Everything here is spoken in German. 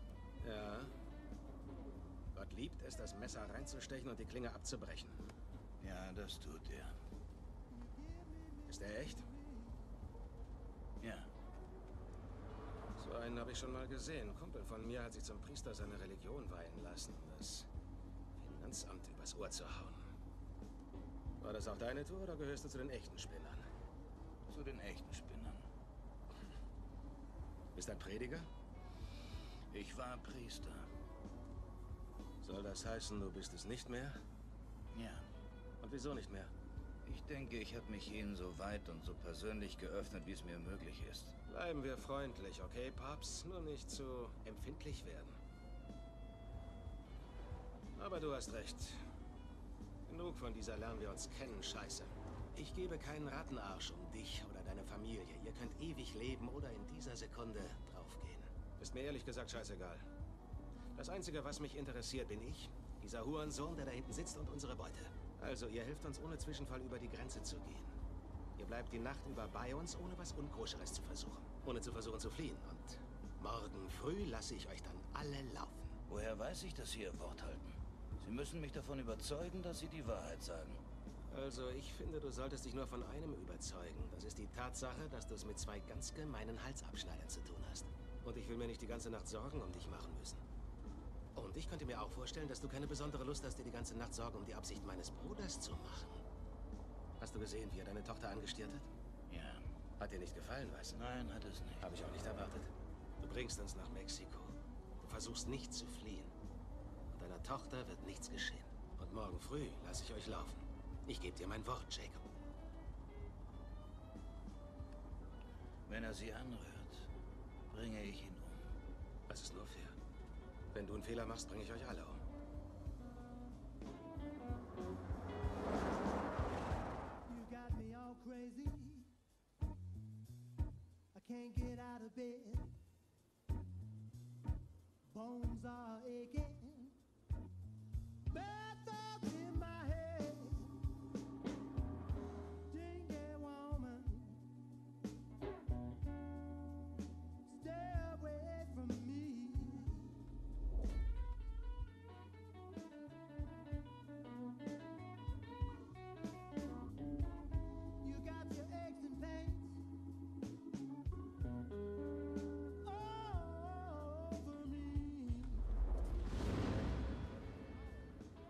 Ja. Gott liebt es, das Messer reinzustechen und die Klinge abzubrechen. Ja, das tut er. Ist er echt? Ja. So einen habe ich schon mal gesehen. Ein Kumpel von mir hat sich zum Priester seine Religion weihen lassen, um das Finanzamt übers Ohr zu hauen. War das auch deine Tour oder gehörst du zu den echten Spinnern? Zu den echten Spinnern. Bist ein Prediger? Ich war Priester. Soll das heißen, du bist es nicht mehr? Ja. Und wieso nicht mehr? Ich denke, ich habe mich Ihnen so weit und so persönlich geöffnet, wie es mir möglich ist. Bleiben wir freundlich, okay, Papst? Nur nicht zu empfindlich werden. Aber du hast recht. Genug von dieser Lernen wir uns kennen, Scheiße. Ich gebe keinen Rattenarsch um dich oder deine Familie. Ihr könnt ewig leben oder in dieser Sekunde. Ist mir ehrlich gesagt scheißegal. Das Einzige, was mich interessiert, bin ich, dieser Hurensohn, der da hinten sitzt und unsere Beute. Also, ihr helft uns ohne Zwischenfall über die Grenze zu gehen. Ihr bleibt die Nacht über bei uns, ohne was Unkoscheres zu versuchen. Ohne zu versuchen zu fliehen. Und morgen früh lasse ich euch dann alle laufen. Woher weiß ich, dass Sie Ihr Wort halten? Sie müssen mich davon überzeugen, dass Sie die Wahrheit sagen. Also, ich finde, du solltest dich nur von einem überzeugen. Das ist die Tatsache, dass du es mit zwei ganz gemeinen Halsabschneidern zu tun hast. Und ich will mir nicht die ganze Nacht Sorgen um dich machen müssen. Und ich könnte mir auch vorstellen, dass du keine besondere Lust hast, dir die ganze Nacht Sorgen um die Absicht meines Bruders zu machen. Hast du gesehen, wie er deine Tochter angestiert hat? Ja. Hat dir nicht gefallen, weißt du? Nein, hat es nicht. Habe ich auch nicht erwartet. Du bringst uns nach Mexiko. Du versuchst nicht zu fliehen. Und deiner Tochter wird nichts geschehen. Und morgen früh lasse ich euch laufen. Ich gebe dir mein Wort, Jacob. Wenn er Sie anrührt, bringe ich ihn um. Das ist nur fair. Wenn du einen Fehler machst, bringe ich euch alle um. You got me all crazy. I can't get out of bed. Bones are aching.